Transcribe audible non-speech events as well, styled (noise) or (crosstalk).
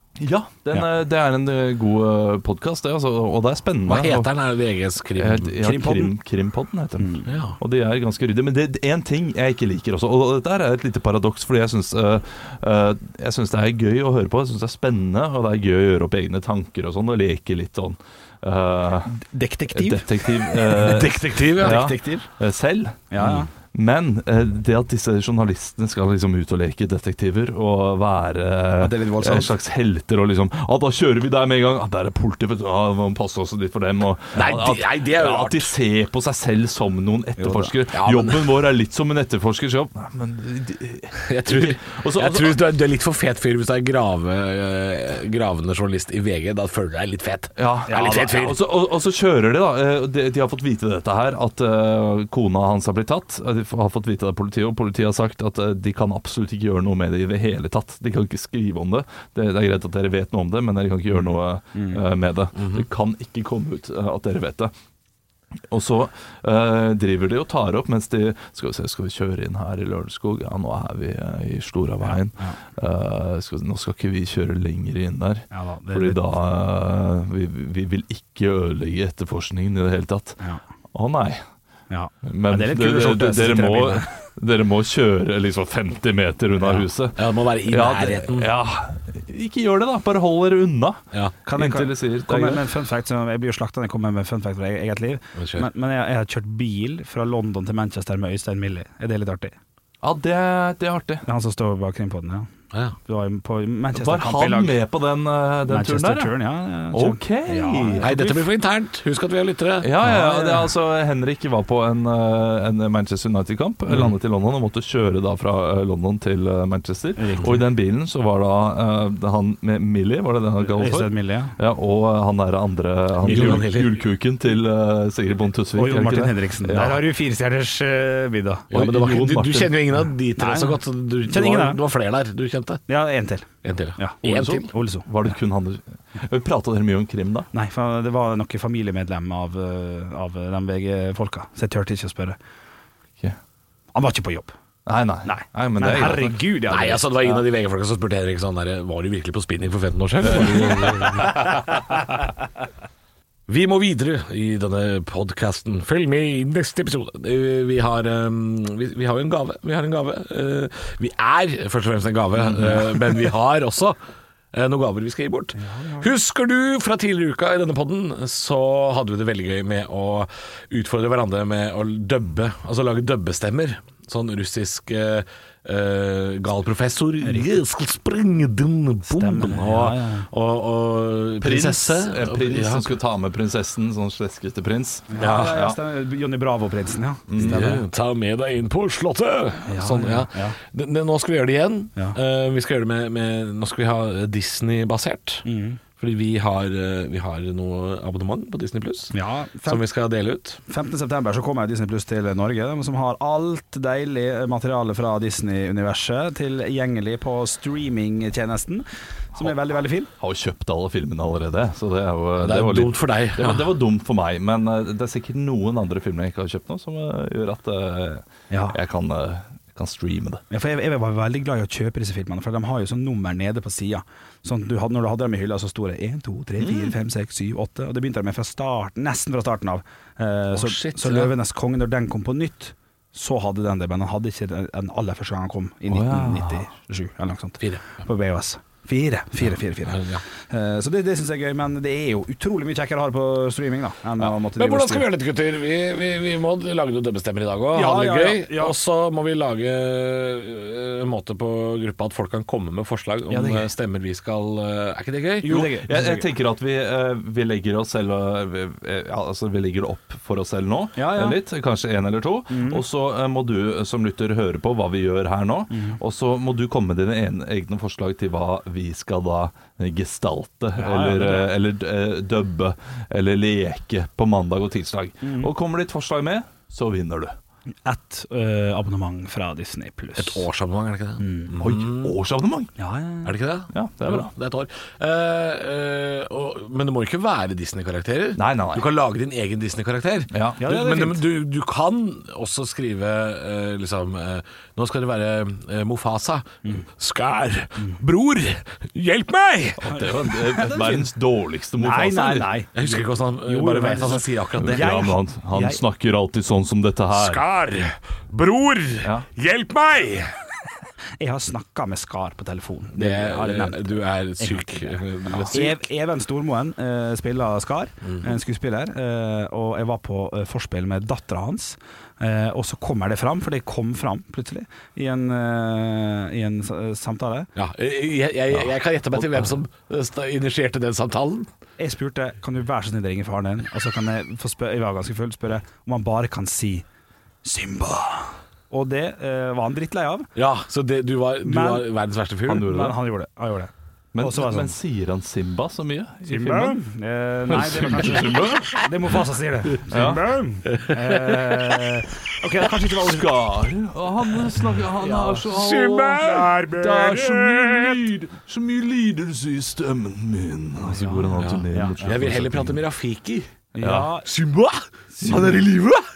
Ja, den, Ja. eh, det er en eh, god podkast, det, altså, og det er spennende. Hva heter den? Mm. Er det VGs krim? Ja, Krimpodden. Krimpodden? Krimpodden heter den. Ja. Og de er ganske ryddige. Men det er én ting jeg ikke liker også, og dette er et lite paradoks, fordi jeg syns eh, eh, jeg syns det er gøy å høre på, jeg syns det er spennende, og det er gøy å gjøre opp egne tanker og sånn, og leke litt sånn eh, Detektiv. detektiv eh, Detektiv, ja. ja, Detektiv. eh, selv. Ja, ja. Men eh, det at disse journalistene skal liksom ut og leke detektiver og være Ja, det er litt voldsomt. eh, slags helter og liksom Ja, da kjører vi der med en gang. Ja, der er politiet, vet du. Ja, vi må passe oss litt for dem. Og, Nei, Ja, det- nei, det er jo ja, rart. At de ser på seg selv som noen etterforskere. Ja, men- Jobben vår er litt som en etterforskers jobb. Nei, men de- Jeg tror, Altså, Og så- jeg tror du, er, du er litt for fet fyr hvis du er grave, eh, gravende journalist i VG. Da føler du deg litt fet. Ja, Jeg er litt da, fet fyr. og, så, og, og så kjører de, da. Eh, De, de har fått vite dette her, at eh, kona hans har blitt tatt. Eh, De f- har fått vite det av politiet, og politiet har sagt at eh, de kan absolutt ikke gjøre noe med det i det hele tatt. De kan ikke skrive om det. Det, det er greit at dere vet noe om det, men dere kan ikke gjøre noe Mm. eh, med det. Mhm. Det kan ikke komme ut eh, at dere vet det. Og så eh, driver de og tar opp mens de Skal vi se, skal vi kjøre inn her i Lørenskog? Ja, nå er vi eh, i Storaveien. Eh, skal, nå skal ikke vi kjøre lenger inn der. Ja da, det- fordi da eh, vi, vi vil ikke ødelegge etterforskningen i det hele tatt. Ja. Å nei. Ja. Men Ja, det er litt dere- kul skjorte, dere- sitter dere, jeg må, i dere må kjøre liksom 50 meter unna huset. Ja, det må være i det- nærheten. ja. Ikke gjør det, da. Bare hold dere unna. Ja. Kan jeg- Inntil de sier det er Kom med greit. med en fun fact, som- jeg blir jo slakta når jeg kommer med en fun fact fra e-, eget liv. Men kjør. Men, men jeg, jeg har kjørt bil fra London til Manchester med Øystein Millie. Er det litt artig? Det Ja, det, det er artig. er han som står bak Krimpodden, ja. Ja. Vi var jo på Var Manchester-kamp i han lag. med på den, eh, den turen der? ja? Manchester-turen, ja. ja, kjent. Ok! Nei, dette blir for internt. Husk at vi har lyttere. Ja, ja, ja. Det er altså, Henrik var på en, eh, en Manchester United-kamp. Mm. Landet i London og måtte kjøre da fra eh, London til eh, Manchester. Og i den bilen så var da eh, han med Millie, var det det han kalte Øystein for? Millie, ja. Ja, og eh, han der andre han, Millie og jul, Millie. Julkuken til eh, Sigrid Bonde Tusvik. Og er det Jon ikke Martin det? Henriksen. Ja. Der har du firestjerners uh, middag. Ja, men det var, Jon du, du Martin. kjenner jo ingen av de tre Nei. så godt. så Du, du, Kjenner ingen var, av dem. du var flere der du kjente. Ja, en til. En til. Ja. En Olso. til. Olso. Var det kun han du Prata dere mye om krim da? Nei, for det var noen familiemedlem av, eh, av de VG-folka, så jeg turte ikke å spørre. Ok. Han var ikke på jobb. Nei, nei. Nei, men det er greit. herregud, ja. Nei, altså, det var en av de VG-folka som spurte Henrik sånn der Var du virkelig på spinning for 15 år siden? Vi må videre i denne podkasten. Følg med i neste episode. Eh, Vi har, eh, vi, vi har jo en gave. Vi har en gave. Eh, Vi er først og fremst en gave, Mm. eh, men vi har også eh, noen gaver vi skal gi bort. Husker du fra tidligere i uka i denne podden, så hadde vi det veldig gøy med å utfordre hverandre med å dubbe, altså lage dubbestemmer. Sånn russisk eh, eh, gal professor Jeg skal sprenge den bomben! ja, Og, ja. og, og Prins, prinsesse. eh, prins som skulle ta med prinsessen, sånn sleskete prins. Ja, ja, ja. stemmer. Johnny Bravo-prinsen, ja. Mm. Ja, Ta med deg inn på Slottet! sånn, ja. ja, ja. Det- det- Nå skal vi gjøre det igjen. Ja. Eh, vi skal gjøre det med, med Nå skal vi ha Disney-basert. Mm. Fordi vi har, eh, vi har noe abonnement på Disney pluss Ja, som fem, vi skal dele ut. 15. september så kommer Disney Pluss til Norge, de som har alt deilig materiale fra Disney-universet tilgjengelig på streamingtjenesten, som er veldig, veldig fin. Har jo kjøpt alle filmene allerede, så det er jo Det er var litt- dumt for deg. Det var, Ja. det var dumt for meg, men eh, det er sikkert noen andre filmer jeg ikke har kjøpt nå, som eh, gjør at eh, Ja. jeg kan, eh, kan streame det. Ja, for jeg, jeg var veldig glad i å kjøpe disse filmene, for de har jo sånn nummer nede på sida. Sånn at du hadde, når du hadde dem i hylla, så sto det 1, 2, 3, Mm. 4, 5, 6, 7, 8. Og det begynte de med fra starten, nesten fra starten av. Eh, så shit, så ja. Løvenes konge, når den kom på nytt, så hadde den det, men den hadde ikke den den aller første gang den kom, i Å, ja. 1997 eller noe sånt. Fire. På VHS. Fire, fire, fire. fire. Ja. Eh, så det, det syns jeg er gøy, men det er jo utrolig mye kjekkere å ha det på streaming, da. Enn å måtte (laughs) Men hvordan skal vi gjøre dette, gutter? Vi, vi, vi må lage noen dømmestemmer i dag òg. Ja, ha det ja, gøy. ja, ja. Og så må vi lage øh, en måte på gruppa at folk kan komme med forslag om Ja, det er gøy. øh, stemmer vi skal øh, Er ikke det gøy? Jo, det er gøy. Jeg, jeg tenker at vi, eh, vi legger oss selv eh, vi, eh, ja, altså vi legger det opp for oss selv nå, Ja, ja. eh, litt, kanskje en eller to. Og så eh, må du eh, som lytter høre på hva vi gjør her nå, og så må du komme med dine en, egne forslag til hva vi skal da eh, gestalte, eller, eh, eller eh, dubbe, eller leke på mandag og tirsdag. Og kommer ditt forslag med, så vinner du. Ett eh, abonnement fra Disney pluss. Et årsabonnement, er det ikke det? Mm. Mm. Oi, årsabonnement! Ja, ja, ja. Er det ikke det? Ja, det er Jo, bra. Det er et år. Eh, eh, og, men det må ikke være Disney-karakterer. Nei, nei, nei. Du kan lage din egen Disney-karakter. Ja. Ja, det er Du- men fint. du, du kan også skrive eh, liksom eh, Nå skal det være eh, Mofasa. Skær! Bror! Hjelp meg! Det var det er eh, verdens dårligste Nei, motfase. nei, eller? nei. Jeg husker ikke hvordan han Jo, jeg bare det var- vet at han sier akkurat det. Jeg- Ja, men han han jeg- snakker alltid sånn som dette her. Skar! Bror! Ja. Hjelp meg! Jeg har snakka med Skar på telefon. Det Det, har jeg nevnt. du er syk. Du er syk. Ev, Even Stormoen eh, spiller Skar, Mhm. en skuespiller. eh, og jeg var på eh, forspill med dattera hans, eh, og så kommer det fram, for det kom fram plutselig i en, eh, i en sa- samtale. Ja, jeg, jeg, jeg kan gjette meg til hvem som eh, sta- initierte den samtalen. Jeg spurte kan du være så snill å ringe faren din, og så kan jeg få spør, jeg var ganske full, spørre om han bare kan si Simba. Og det eh, var han drittlei av, Ja, så det, du, var, du Men- var verdens verste fyr? Han gjorde men det. han gjorde det. Han gjorde det. Men, Og så var det men sånn. sier han Simba så mye i filmen? Eh, nei, det var kanskje Det må Fasa si det. Ja. Eh, ok, det kanskje ikke var ordet. Skar og Han snakker Han har så Åh, Det er så mye lyd Så mye lidelse i stemmen min. Og så går han av turneen ja. mot slutten. Jeg vil heller prate med Rafiki. Ja, Simba! Han er i live!